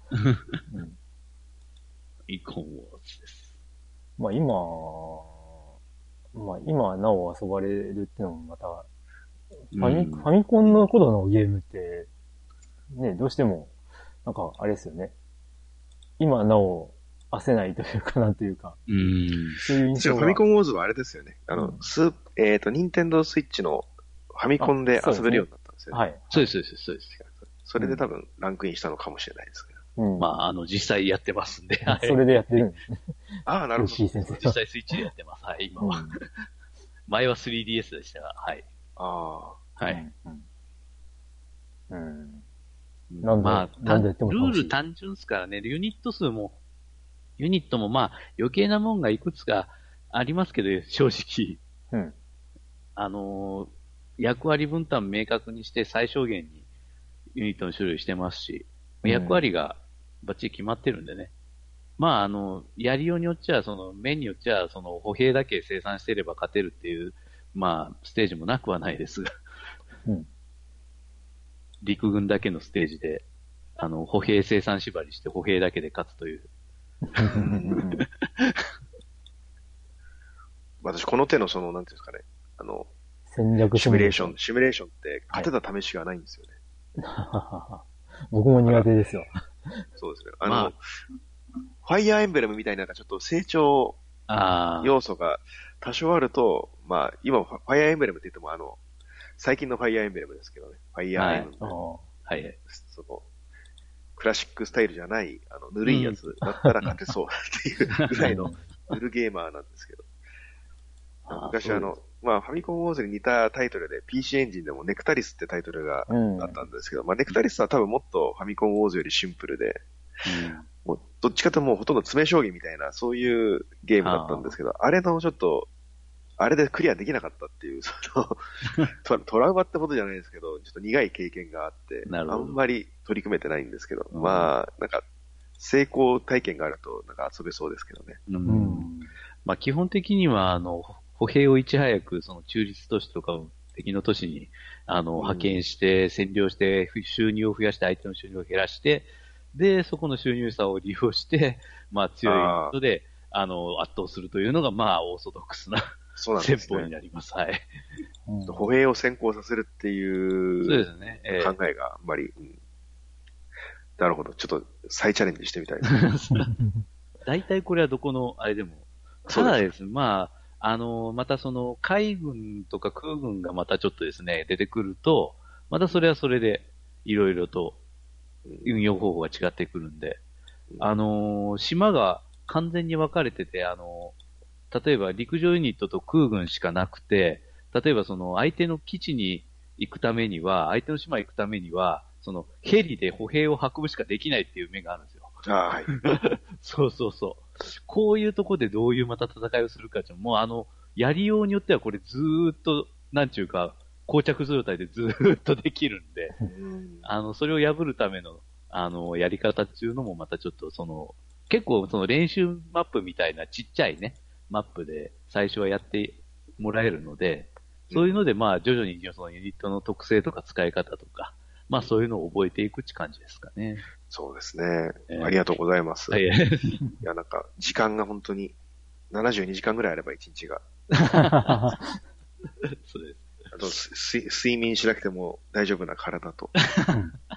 うんファミコンウォーズです。まあ今、まあ今なお遊ばれるっていうのもまた、ファミ、うんファミコンの頃のゲームって、ね、どうしても、なんかあれですよね。今なお、焦ないというかなんというか、うん。そういう印一象応フが。ァミコンウォーズはあれですよね。あの、うんスーえっ、と、ニンテンドースイッチのファミコンで遊べるようになったんですよね。はい。そうです、そうです、そうです。それで多分ランクインしたのかもしれないですけど。うん。まあ、あの、実際やってますんで、はそい。れでやってるんですね。ああ、なるほ吉ど井。先生実は。際スイッチでやってます。はい、今うんは。前は 3DS でしたが、はい。あはい。。うん。うんなんでまあ、なんでやってもル楽しいール単純ですからね、ユニット数も、ユニットもまあ、余計なもんがいくつかありますけど、正直。うん。あのー役割分担明確にして最小限にユニットの種類してますし、うん役割がバッチリ決まってるんでね。まあ、あの、やりようによっちゃ、その、面によっちゃ、その、歩兵だけ生産してれば勝てるっていう、まあ、ステージもなくはないですが、うん陸軍だけのステージで、あの、歩兵生産縛りして歩兵だけで勝つという。あ。私、この手のその、なんていうんですかね。あの、戦略シミュレーション、シミュレーションって勝てた試しがないんですよね。 僕も苦手ですよ。そうですね。あの、まあファイアーエンブレムみたいななんかちょっと成長ああ。要素が多少あると、まあ、今もファファイアーエンブレムって言っても、あの、最近のファイアーエンブレムですけどね。ファイアーエンブレム。ああはい。その、クラシックスタイルじゃない、あの、ぬるいやつだったら勝てそうっていうぐらいの、ぬるゲーマーなんですけど。昔あの、まあ、ファミコンウォーズに似たタイトルで、PC エンジンでもネクタリスってタイトルがうん。あったんですけど、まあ、ネクタリスは多分もっとファミコンウォーズよりシンプルで、もうどっちかというともうほとんど詰め将棋みたいな、そういうゲームだったんですけど、あれのちょっと、あれでクリアできなかったっていう、そ のト、トラウマってことじゃないですけど、ちょっと苦い経験があって、なるほどあんまり取り組めてないんですけど、うんまあ、なんか、成功体験があると、なんか遊べそうですけどね。うん。ううんん。まあ、基本的には、あの、歩兵をいち早く、その中立都市とかを敵の都市に、あの、ん派遣して、占領して、ふ収入を増やして、相手の収入を減らして、で、そこの収入差を利用して、 まあ、強い人で、あの、圧倒するというのが、まあ、オーソドックスなそうなんで戦す法にね。なります。はい。歩兵を先行させるっていそうですね。え考えがあんまり、うんなるほど。ちょっと再チャレンジしてみたいで すね。え大体これはどこの、あれでも。そたうだでですすね、まあ、あの、またその、海軍とか空軍がまたちょっとですね、出てくると、またそれはそれで、いろいろと運用方法が違ってくるんで、あのー島が完全に分かれてて、あのー例えば陸上ユニットと空軍しかなくて、例えばその相手の基地に行くためには、相手の島行くためには、そのヘリで歩兵を運ぶしかできないっていう目があるんですよ。ああはい。そうそうそう。こういうとこでどういうまた戦いをするかっていうのも、もうあの、やりようによってはこれずーっと、なんちゅうか、膠着状態でずーっとできるんで、あの、それを破るための、あの、やり方っていうのもまたちょっとその、結構その練習マップみたいなちっちゃいね、マップで最初はやってもらえるので、そういうのでまあ徐々にそのユニットの特性とか使い方とか、まあそういうのを覚えていくって感じですかね。そうですねえ。ーありがとうございます。、はいい。や、なんか、時間が本当に、72時間ぐらいあれば1日が。そうです。ああと、す睡睡眠しなくても大丈夫な体と。です